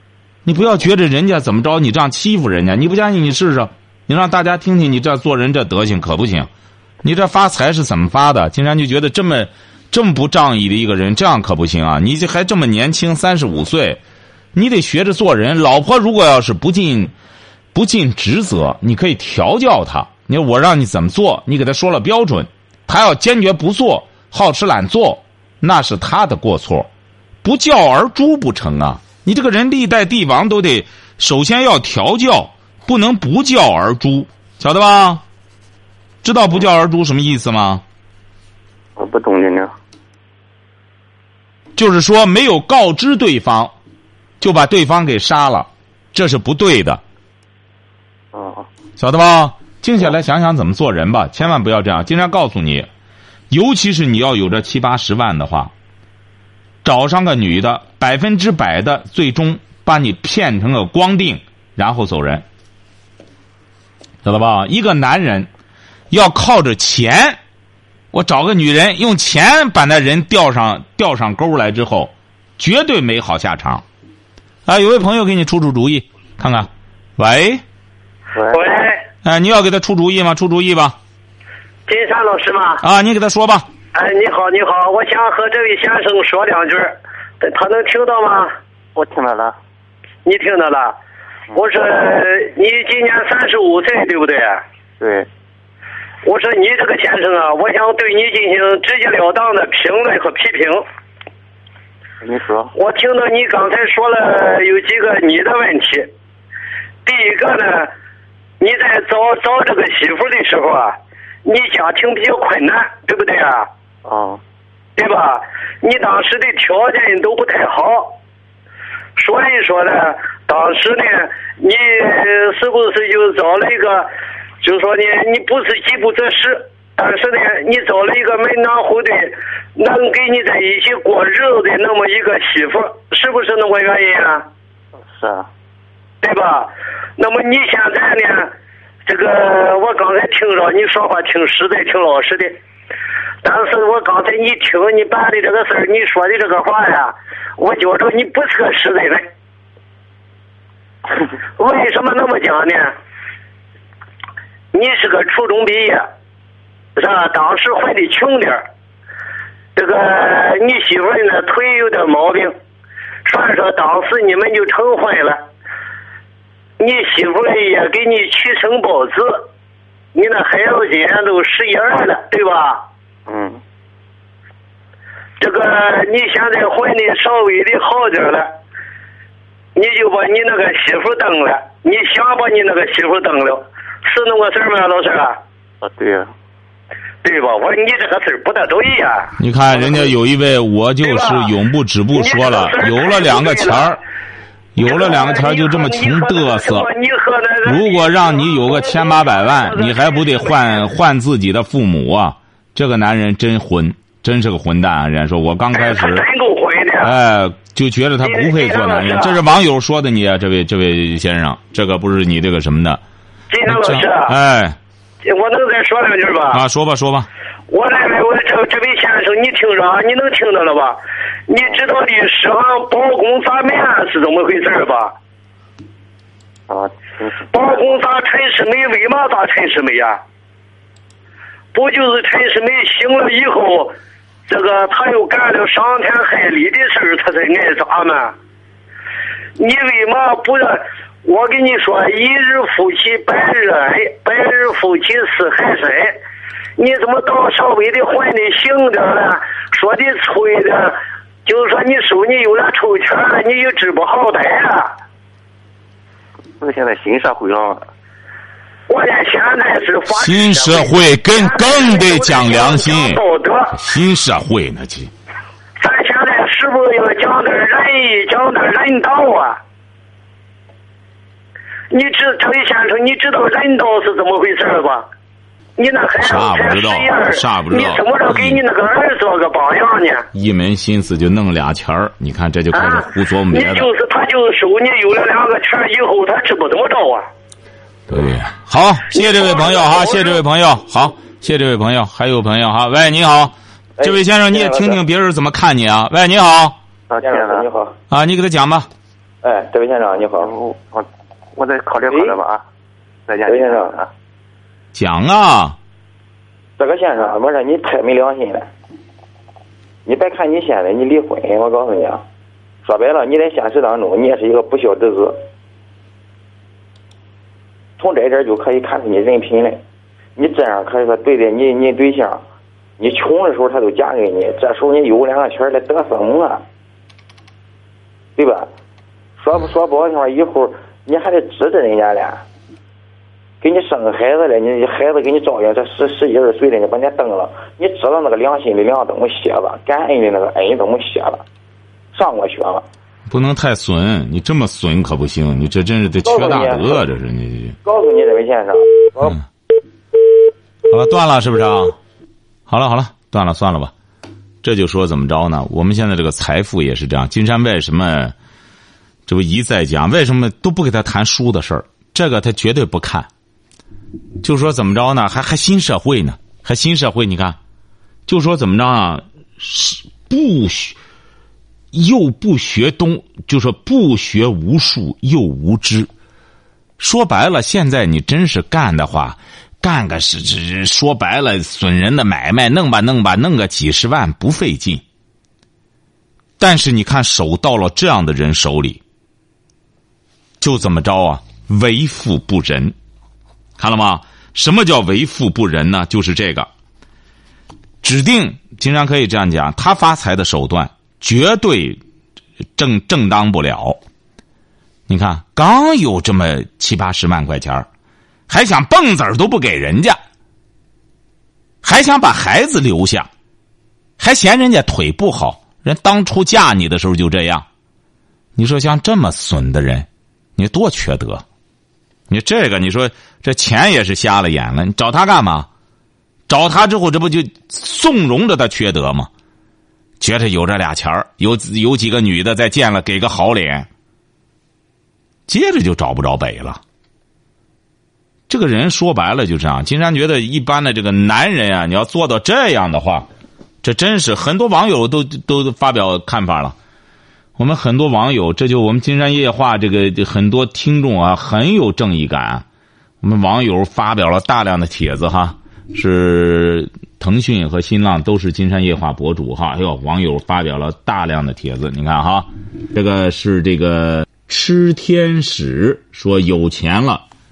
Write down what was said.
你不要觉着人家怎么着，你这样欺负人家。你不相信，你试试，你让大家听听，你这做人这德行可不行。你这发财是怎么发的？竟然就觉得这么这么不仗义的一个人，这样可不行啊！你这还这么年轻，三十五岁，你得学着做人。老婆如果要是不尽不尽职责，你可以调教她。你说我让你怎么做，你给她说了标准，她要坚决不做，好吃懒做，那是她的过错。不教而诛不成啊！你这个人历代帝王都得首先要调教，不能不教而诛，晓得吧？知道不教而诛什么意思吗？我不懂您呢。就是说没有告知对方，就把对方给杀了，这是不对的，啊，晓得吧？静下来想想怎么做人吧，千万不要这样。经常告诉你，尤其是你要有这七八十万的话，找上个女的，百分之百的最终把你骗成个光腚，然后走人，晓得吧？一个男人要靠着钱，我找个女人用钱把那人钓上钓上钩来之后，绝对没好下场。啊，有位朋友给你出出主意，看看，喂，喂，喂，哎、你要给他出主意吗？出主意吧，金山老师吗？啊，你给他说吧。哎，你好，你好，我想和这位先生说两句儿，他能听到吗？我听到了，你听到了？我说你今年三十五岁，对不对？对，我说你这个先生啊，我想对你进行直截了当的评论和批评。你说，我听到你刚才说了有几个你的问题。第一个呢，你在找找这个媳妇的时候啊，你家庭比较困难，对不对啊？哦，对吧？你当时的条件都不太好，所以说呢，当时呢，你呃是不是就找了一个，就说呢，你不是饥不择食，但是呢，你找了一个门当户对，能跟你在一起过日子的那么一个媳妇，是不是那个原因啊？是啊，对吧？那么你现在呢？这个我刚才听着你说话挺实在、挺老实的，但是我刚才一听你办的这个事儿，你说的这个话呀，我觉着你不是个实在人。为什么那么讲呢？你是个初中毕业，是吧？当时混的穷点儿，这个你媳妇儿呢腿有点毛病，所以说当时你们就成婚了。你媳妇儿也给你娶成宝子，你那孩子今年都十一二了，对吧？嗯，这个你现在混的稍微的好点儿了，你就把你那个媳妇儿蹬了，你想把你那个媳妇儿蹬了，是那个事儿吗，老师啊？啊对呀，对吧？我说你这个事儿不大啊对呀、你看人家有一位，我就是永不止步说了，有了两个钱儿，有了两个钱儿就这么穷嘚瑟。你和那个如果让你有个千八百万，你还不得哎换换自己的父母啊？这个男人真混，真是个混蛋啊！人家说我刚开他始，真够混的。哎，就觉得他不配做男人。这是网友说的你啊，这位这位先生，这个不是你这个什么的。金山老师啊，哎，我能再说两句吧？啊，说吧说吧，我认为我这这位先生，你听着啊，你能听到了吧？你知道的食行包公砸面是怎么回事儿吧？啊，听说包公砸陈世美，为嘛砸陈世美呀？不就是陈世美醒了以后，这个他又干了伤天害理的事儿，他才挨砸吗？你为嘛不让？我跟你说，一日夫妻百日恩，百日夫妻似海深。你怎么到稍微的混的行点儿了，说的粗一点儿，就是说你手里有了臭钱儿了，你就知不好歹了。这个现在新社会了，我这现在是法治新社会跟更得讲良心讲道德。新社会呢这。咱现在是不是要讲点仁义，讲点人道啊？你知这位先生，你知道人道是怎么回事儿吧？你那孩子啥也才不知道十一二，啥也不知道你怎么着给你那个儿做个榜样呢？一门心思就弄俩钱儿，你看这就开始啊，胡琢磨别你的。就是他，就是手里有了两个钱儿以后，他知不怎么着啊？对，好，谢谢这位朋友哈，谢谢这位朋友，好，谢谢这位朋友，还有朋友哈，喂，你哎好，这位先生，你也听听别人怎么看你啊？喂，你好，啊先天生你哪，好，啊，你给他讲吧，哎，这位先生你好，我我我再考虑考虑吧啊，再见，喂先生啊，讲啊，这个先生，我说你太没良心了。你别看你现在你离婚，我告诉你啊，说白了你在现实当中你也是一个不孝之子。从这一点儿就可以看出你人品来。你这样可以说对待你你对象，你穷的时候他都嫁给你，这时候你有两个钱儿来得瑟么啊？对吧？说不说不好听话，以后你还得指着人家俩。给你生个孩子了，你孩子给你照应，这十十一二岁了，你把人家蹬了，你知道那个良心的良怎么写了，感恩的那个恩怎么写了，上过学了。不能太损，你这么损可不行，你这真是得缺大德啊，这是你。告诉你这位先生，我、嗯好了，断了是不是啊？好了好了，断了算了吧。这就说怎么着呢？我们现在这个财富也是这样。金山为什么这不一再讲？为什么都不给他谈书的事儿？这个他绝对不看。就说怎么着呢？还还新社会呢？还新社会？你看，就说怎么着啊？是不学，又不学东，就说不学无术又无知。说白了，现在你真是干的话，干个是是说白了损人的买卖，弄吧弄吧，弄个几十万不费劲。但是你看，手到了这样的人手里，就怎么着啊？为富不仁。看了吗？什么叫为富不仁呢？就是这个。指定经常可以这样讲，他发财的手段绝对正正当不了。你看，刚有这么七八十万块钱儿还想蹦子儿都不给人家，还想把孩子留下，还嫌人家腿不好。人当初嫁你的时候就这样，你说像这么损的人，你多缺德！你这个，你说这钱也是瞎了眼了，你找他干嘛？找他之后，这不就纵容着他缺德吗？觉着有这俩钱儿，有有几个女的再见了给个好脸，接着就找不着北了。这个人说白了就这样。金山觉得一般的这个男人啊，你要做到这样的话，这真是很多网友都都发表看法了。我们很多网友，这就我们金山夜话这个很多听众啊，很有正义感。啊我们网友发表了大量的帖子哈，是腾讯和新浪都是金山夜话博主哈。哎呦，网友发表了大量的帖子，你看哈，这个是这个吃天使说有钱了，